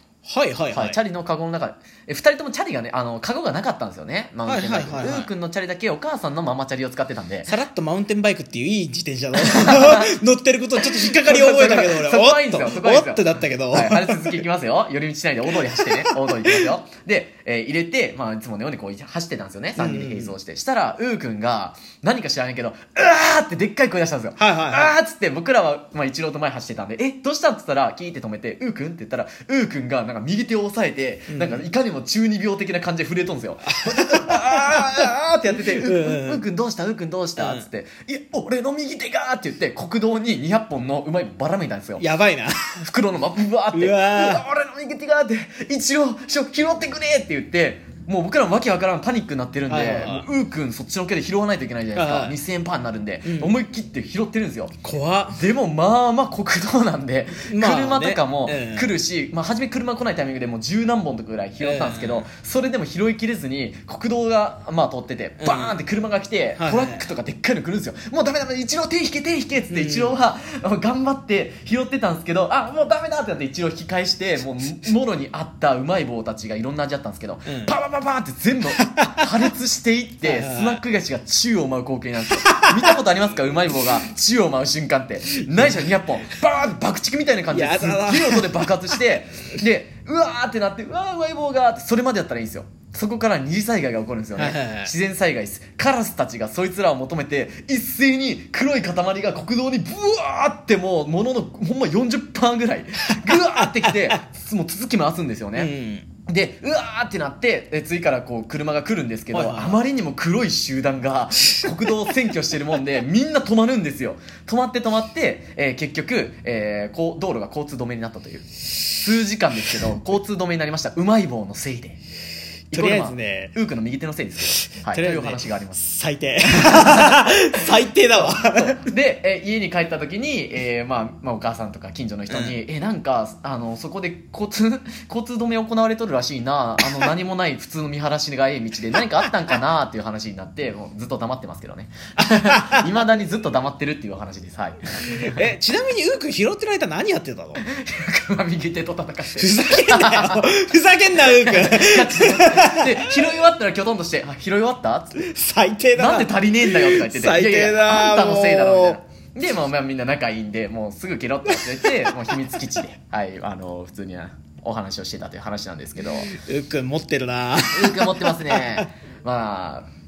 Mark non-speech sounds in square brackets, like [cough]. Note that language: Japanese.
はいはいはい、はいチャリのカゴの中にえ2人ともチャリがねあのカゴがなかったんですよねマウンテンバイクうはいはいはいはいーくんのチャリだけお母さんのママチャリを使ってたんでさらっとマウンテンバイクっていういい自転車 [laughs] の乗ってることちょっと引っかかりを覚えたけど俺そこはいいんですよおっそとこはいいんですおよっとだったけど、はい、あれ続きいきますよ。寄り道しないで大通り走って [laughs] ね。大通り行きますよ。で、えー入れて、まあ、いつものようにこう走ってたんですよね。3人で並走して。したら、うーくんが、何か知らないけど、うわーってでっかい声出したんですよ。はいはいはあーっつって、僕らは、まあ、一郎と前走ってたんで、え、どうしたんって言ったら、キーって止めて、うーくんって言ったら、うーくんが、なんか右手を押さえて、なんかいかにも中二病的な感じで震えとんです [laughs] よ。あーあーってやってて、ううんうーくんどうしたうーくんどうしたっつって、いや、俺の右手がーって言って、国道に200本のうまい棒ばらまいたんですよ。やばいな袋のままうわーってうわうわ俺の右手がーって一応食拾ってくれって言ってもう僕らもわけわからんパニックになってるんで、はいはいはいもううーくんそっちのけで拾わないといけないじゃないですか、はいはい2000円パーになるんで、うん思い切って拾ってるんですよ怖っでもまあまあ国道なんで、まあね車とかもうん来るし、まあ、初め車来ないタイミングでもう十何本とかぐらい拾ったんですけど、うんそれでも拾いきれずに国道がまあ通っててバーンって車が来て、うんトラックとかでっかいの来るんですよ、もうダメダメ一郎手引け手引けっつって一郎は頑張って拾ってたんですけどあもうダメだってなって一郎引き [laughs] 返してもうもろにあったうまい棒たちがいろんな味だったんですけど、んパパパパンって全部破裂していってはいはいスナック菓子が宙を舞う光景なんですよ見たことありますかうまい棒が宙を舞う瞬間ってないじゃん200本バーンって爆竹みたいな感じでやすだっなげえ音で爆発してでうわーってなってうわーうまい棒がーってそれまでやったらいいんですよそこから二次災害が起こるんですよね、はいはいはい自然災害ですカラスたちがそいつらを求めて一斉に黒い塊が国道にブワーってもうもののほんま40パーぐらいグワーってきてもう続き回すんですよね、うんでうわーってなってえ次からこう車が来るんですけど、はいはいはいあまりにも黒い集 [laughs] 団が国道を占拠してるもんでみんな止まるんですよ止まって止まって、えー結局、えーこう道路が交通止めになったという数時間で [laughs] すけど交通止めになりましたうまい棒のせいでとりあえずね生駒ウークの右手のせいですけど、はとい、とりあえいずうね話があります最低 [laughs] 最低だわ [laughs] で、え家に帰った時に、えーまあ、まあお母さんとか近所の人に、えなんかあのそこで交通交通止め行われとるらしいなあの何もない普通の見晴らしがええ道で何かあったんかなっていう話になってもうずっと黙ってますけどねいまだにずっと黙ってるっていうお話ですはい [laughs] えちなみにウー君拾ってる間何やってたの熊右手と戦ってふざけんなよふざけんなウー君で拾い終わったらきょとんとして「あ拾い終わった?」っつって最低だな [laughs] なんで足りねえんだよとか言ってて。最低だいやいやあんたのせいだろみたいもな。で、まあまあみんな仲いいんで、もうすぐケロッと忘れて、もう秘密基地で、 [laughs] はい、あの、普通にお話をしてたという話なんですけど、ウウー君持ってるなーくん持ってますね。 [laughs] まあ、